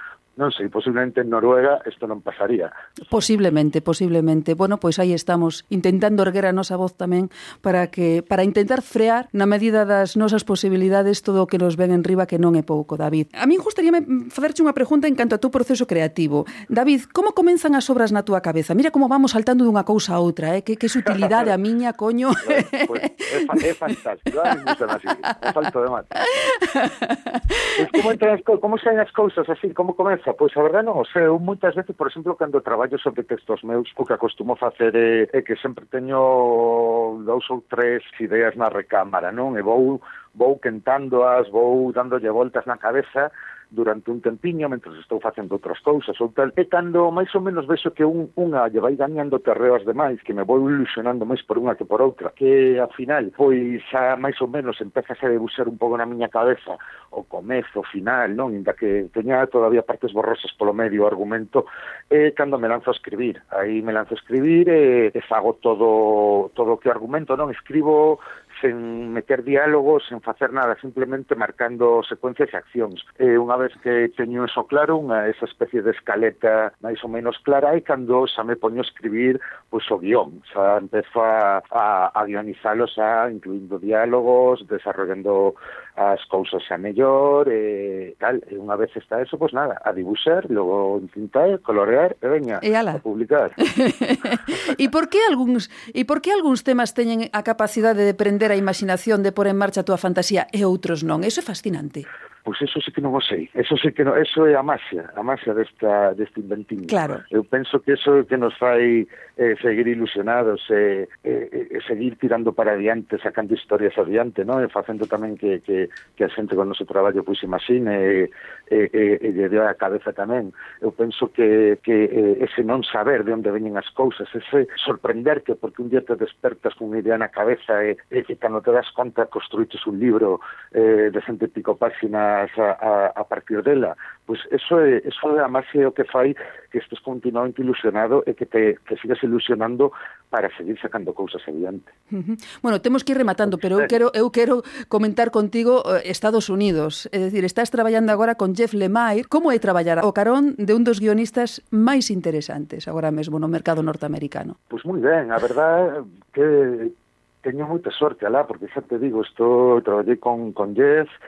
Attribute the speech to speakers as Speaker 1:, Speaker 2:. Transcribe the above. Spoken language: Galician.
Speaker 1: non sei, posiblemente en Noruega isto non pasaría.
Speaker 2: Posiblemente, posiblemente. Bueno, pois aí estamos intentando erguer a nosa voz tamén para que para intentar frear na medida das nosas posibilidades todo o que nos ven en riba que non é pouco, David. A min gustaríame facerche unha pregunta en canto a teu proceso creativo. David, como comenzan as obras na túa cabeza? Mira como vamos saltando dunha cousa a outra, eh? Que, que sutilidade a miña, coño.
Speaker 1: Pues, é, fa, é fantástico, a mí así, é falto de mate. Pues, como, entran as, como saen as cousas así, como comeza Pois a verdade non o sei, eu moitas veces, por exemplo, cando traballo sobre textos meus, o que acostumo facer é, é que sempre teño dous ou tres ideas na recámara, non? E vou vou quentándoas, vou dándolle voltas na cabeza durante un tempiño mentre estou facendo outras cousas ou tal, e cando máis ou menos vexo que un, unha lle vai gañando terreo as demais, que me vou ilusionando máis por unha que por outra, que a final pois xa máis ou menos empezase a debuxar un pouco na miña cabeza o comezo, o final, non? Inda que teña todavía partes borrosas polo medio o argumento, e cando me lanzo a escribir, aí me lanzo a escribir e, e fago todo todo o que argumento, non? Escribo sen meter diálogos, sen facer nada, simplemente marcando secuencias e accións. E unha vez que teño eso claro, unha esa especie de escaleta máis ou menos clara, e cando xa me poño a escribir pois, o guión, xa empezo a, a, a guionizalo xa, incluindo diálogos, desarrollando as cousas xa mellor, e tal, e unha vez está eso, pois nada, a dibuixar, logo entintar, colorear, e veña,
Speaker 2: e ala.
Speaker 1: a publicar.
Speaker 2: e por que algúns e por que algúns temas teñen a capacidade de prender ter a imaginación de pôr en marcha a túa fantasía e outros non. Eso é fascinante.
Speaker 1: Pois eso sí que non o sei. Eso sí que no, eso é a magia, a magia desta deste inventín.
Speaker 2: Claro.
Speaker 1: Eu penso que eso é que nos fai eh, seguir ilusionados e eh, eh, eh, seguir tirando para adiante, sacando historias adiante, ¿no? E facendo tamén que, que, que a xente con o noso traballo pois imagine e, eh, e, eh, e, eh, e lle dé a cabeza tamén. Eu penso que, que ese non saber de onde veñen as cousas, ese sorprenderte porque un día te despertas con unha idea na cabeza e, e que cando te das conta construites un libro eh, de 100 pico temas a, a, a partir dela. Pois eso é, eso é a máxia o que fai que estés continuamente ilusionado e que te que sigas ilusionando para seguir sacando cousas adiante.
Speaker 2: Uh -huh. Bueno, temos que ir rematando, pero eu quero eu quero comentar contigo eh, Estados Unidos. É dicir, estás traballando agora con Jeff Lemire. Como é traballar o carón de un dos guionistas máis interesantes agora mesmo no mercado norteamericano?
Speaker 1: Pois moi ben, a verdad que teño moita sorte alá, porque xa te digo, estou traballei con, con Jeff,